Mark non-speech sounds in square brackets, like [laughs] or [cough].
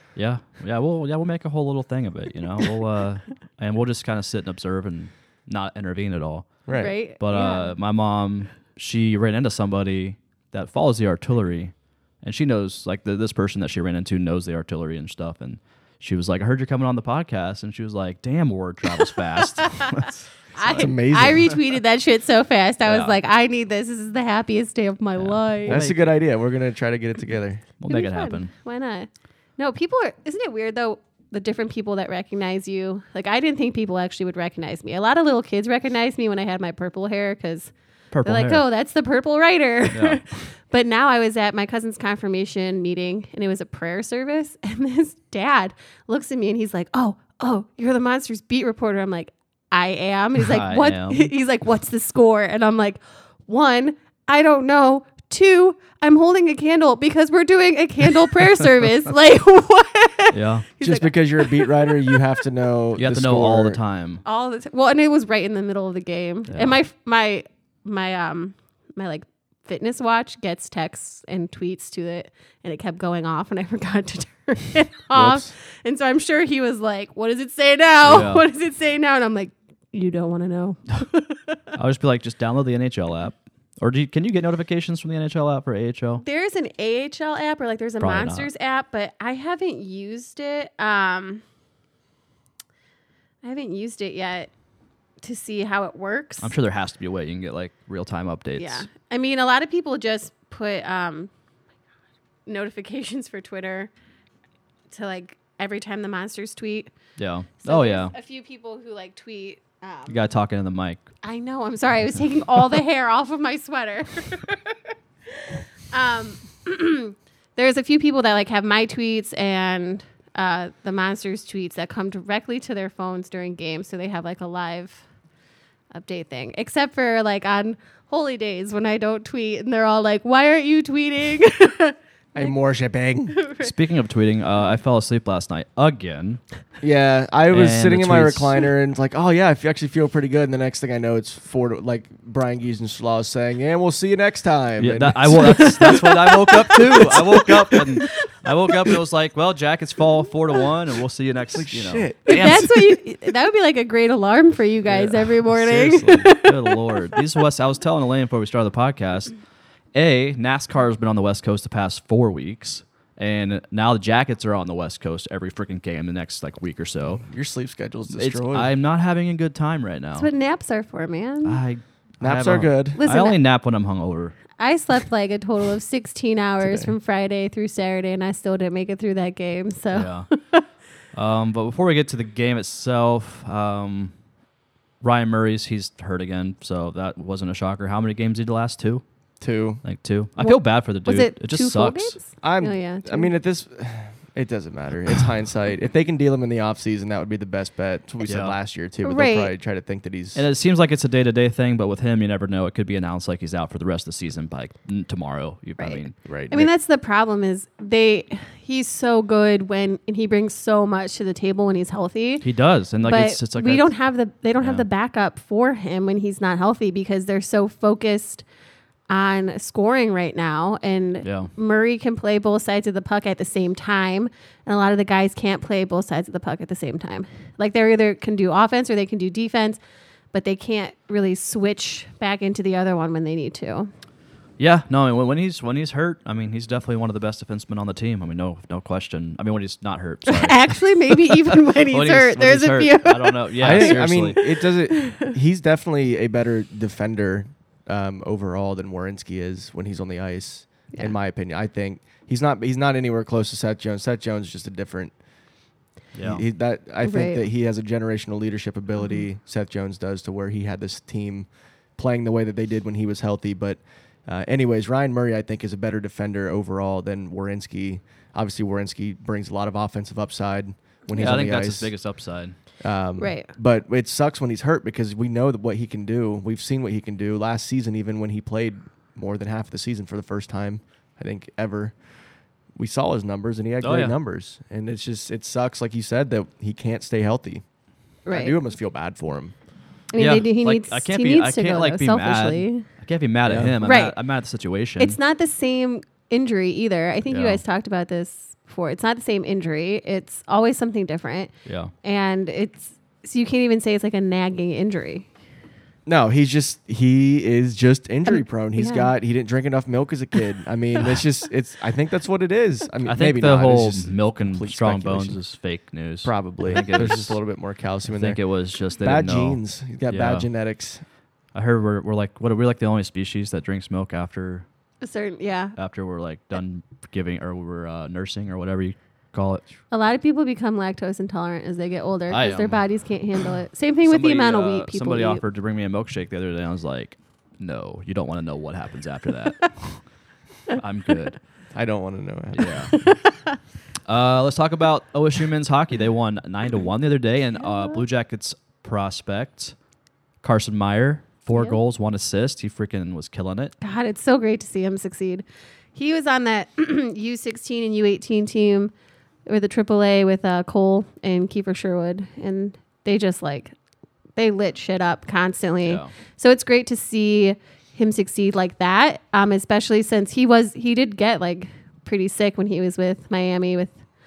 yeah, yeah. We'll yeah we'll make a whole little thing of it, you know. We'll [laughs] uh, and we'll just kind of sit and observe and not intervene at all. Right. right? But uh, my mom, she ran into somebody that follows the artillery, and she knows like the, this person that she ran into knows the artillery and stuff. And she was like, "I heard you're coming on the podcast," and she was like, "Damn, word travels [laughs] fast." [laughs] I, amazing. I retweeted that shit so fast. I Yeah. was like, I need this. This is the happiest day of my life. That's a good idea. We're gonna try to get it together. We'll It'd make be it fun. happen. Why not? No, people are. Isn't it weird though? The different people that recognize you. Like I didn't think people actually would recognize me. A lot of little kids recognized me when I had my purple hair because Purple they're like, hair. "Oh, that's the purple writer." Yeah. [laughs] but now I was at my cousin's confirmation meeting and it was a prayer service, [laughs] and this dad looks at me and he's like, "Oh, oh, you're the monsters beat reporter." I'm like, "I am." He's I like, "What?" am. [laughs] He's like, "What's the score?" And I'm like, "One, I don't know." Two, I'm holding a candle because we're doing a candle prayer service. [laughs] Like what? yeah, He's Just like, [laughs] because you're a beat writer, you have to know. [laughs] you have the to know all the score. time. all the time. Well, and it was right in the middle of the game. Yeah. And my my my um my like fitness watch gets texts and tweets to it, and it kept going off, and I [laughs] forgot to turn it off. Whoops. And so I'm sure he was like, "What does it say now? Yeah. [laughs] What does it say now?" And I'm like, "You don't want [laughs] to know." I'll just be like, just download the NHL app. Or do you, can you get notifications from the NHL app or AHL? There's an AHL app or like there's a Probably not. Monsters app, but I haven't used it. Um, I haven't used it yet to see how it works. I'm sure there has to be a way you can get like real time updates. Yeah. I mean, a lot of people just put um, notifications [laughs] for Twitter to like every time the monsters tweet. Yeah. So oh there's yeah. A few people who like tweet. You Um, got talking in the [laughs] mic. I know. I'm sorry. I was taking all the hair off of my sweater. um, [clears throat] there's a few people that like have my tweets and uh, the monsters tweets that come directly to their phones during games, so they have like a live update thing. Except for like on holy days when I don't tweet, and they're all like, "Why aren't you tweeting?" [laughs] I'm worshiping. Speaking of tweeting, uh, I fell asleep last night again. yeah, I was And sitting the in my tweets. recliner and it's like, oh yeah, I f- actually feel pretty good. And the next thing I know, it's Ford, like Brian Giesenschlaw saying, "And we'll see you next time." Yeah, And that, I wo- that's, that's what I woke up to. I woke up and I woke up and it was like, well, Jack, it's fall four to one, and we'll see you next. you know, shit. Damn. That's what you. That would be like a great alarm for you guys Yeah. every morning. [laughs] Seriously. Good lord. These West I was telling Elaine before we started the podcast. A, NASCAR has been on the West Coast the past four weeks. And now the jackets are on the West Coast every freaking game the next like week or so. your sleep schedule's It's, destroyed. I'm not having a good time right now. That's what naps are for, man. I I Naps have are a- good. Listen, I only nap when I'm hungover. I slept like a total of 16 hours Today. from Friday through Saturday, and I still didn't make it through that game. So, Yeah. [laughs] um, but before we get to the game itself, um, Ryan Murray's he's hurt again, so that wasn't a shocker. How many games did he last? Two, too. like two. I Wha- feel bad for the dude. [laughs] was it, just two sucks. full games? I'm. Oh, yeah, I true. mean, at this, [sighs] it doesn't matter. [coughs] It's hindsight. If they can deal him in the offseason, that would be the best bet. That's what we said Yeah. last year too. But Right. they'll probably try to think that he's. And it seems like it's a day to day thing, but with him, you never know. It could be announced like he's out for the rest of the season by like, n- tomorrow. You, I Right. mean, right. I mean, Nick- that's the problem is they he's so good when and he brings so much to the table when he's healthy. he does, and like but it's, it's like we a- don't have the they don't have yeah. the backup for him when he's not healthy because they're so focused on scoring right now and Yeah. Murray can play both sides of the puck at the same time and a lot of the guys can't play both sides of the puck at the same time. Like they either can do offense or they can do defense, but they can't really switch back into the other one when they need to. [laughs] Yeah, no. I mean, when- when he's when he's hurt, I mean, he's definitely one of the best defensemen on the team. I mean, no, no question. I mean, when he's not hurt, sorry. [laughs] Actually, maybe even [laughs] when he's When when hurt, there's he's a hurt, few. [laughs] I [laughs] don't know. Yeah, I, think- I mean, seriously. it doesn't. He's definitely a better defender um, overall than Warinsky is when he's on the ice. Yeah. In my opinion, I think he's not. He's not anywhere close to Seth Jones. Seth Jones is just a different. yeah. He, that I think Right. that he has a generational leadership ability. Seth Jones does to where he had this team playing the way that they did when he was healthy. But, uh, anyways, Ryan Murray I think is a better defender overall than Warinsky. Obviously, Warinsky brings a lot of offensive upside when he's Yeah, I on think the that's ice. his biggest upside. Um, Right. But it sucks when he's hurt because we know that what he can do. We've seen what he can do last season, even when he played more than half the season for the first time, I think ever. We saw his numbers and he had Oh, great yeah. numbers. And it's just, it sucks, like you said, that he can't stay healthy. I Right. do almost feel bad for him. I mean, yeah, they do- he like, needs I can't he be, needs I to can't go like though, be selfishly. mad. I can't be mad Yeah. at him. I'm, Right. mad, I'm mad at the situation. It's not the same injury either. I think you Yeah. guys talked about this before. It's not the same injury. It's always something different, Yeah, and it's so you can't even say it's like a nagging injury. No, he's just, he is just injury prone. He's Um, yeah. got, he didn't drink enough milk as a kid. I mean, it's [laughs] just, it's, I think that's what it is. I mean, I think maybe the not. It's whole just milk and complete strong bones speculation. is fake news. Probably. I think it There's was- just a little bit more calcium I in there. think it was just they bad didn't know. genes. He's got Yeah. bad genetics. I heard we're, we're like what are we like the only species that drinks milk after A certain, yeah. after we're like done giving or we're uh, nursing or whatever you call it. A lot of people become lactose intolerant as they get older I because their am. bodies can't handle it. Same thing with the amount of wheat people somebody eat. offered to bring me a milkshake the other day. I was like, no, you don't want to know what happens after that. [laughs] I'm good. I don't want to know. How. Yeah. uh, let's talk about OSU men's hockey. They won nine to one the other day, and uh, Blue Jackets prospect Carson Meyer four Yeah. goals, one assist. He freaking was killing it. God, it's so great to see him succeed. He was on that [clears throat] U16 and U18 team or the AAA with uh, Cole and Kiefer Sherwood, and they just like they lit shit up constantly. Yeah. So it's great to see him succeed like that. Um, especially since he was he did get like pretty sick when he was with Miami with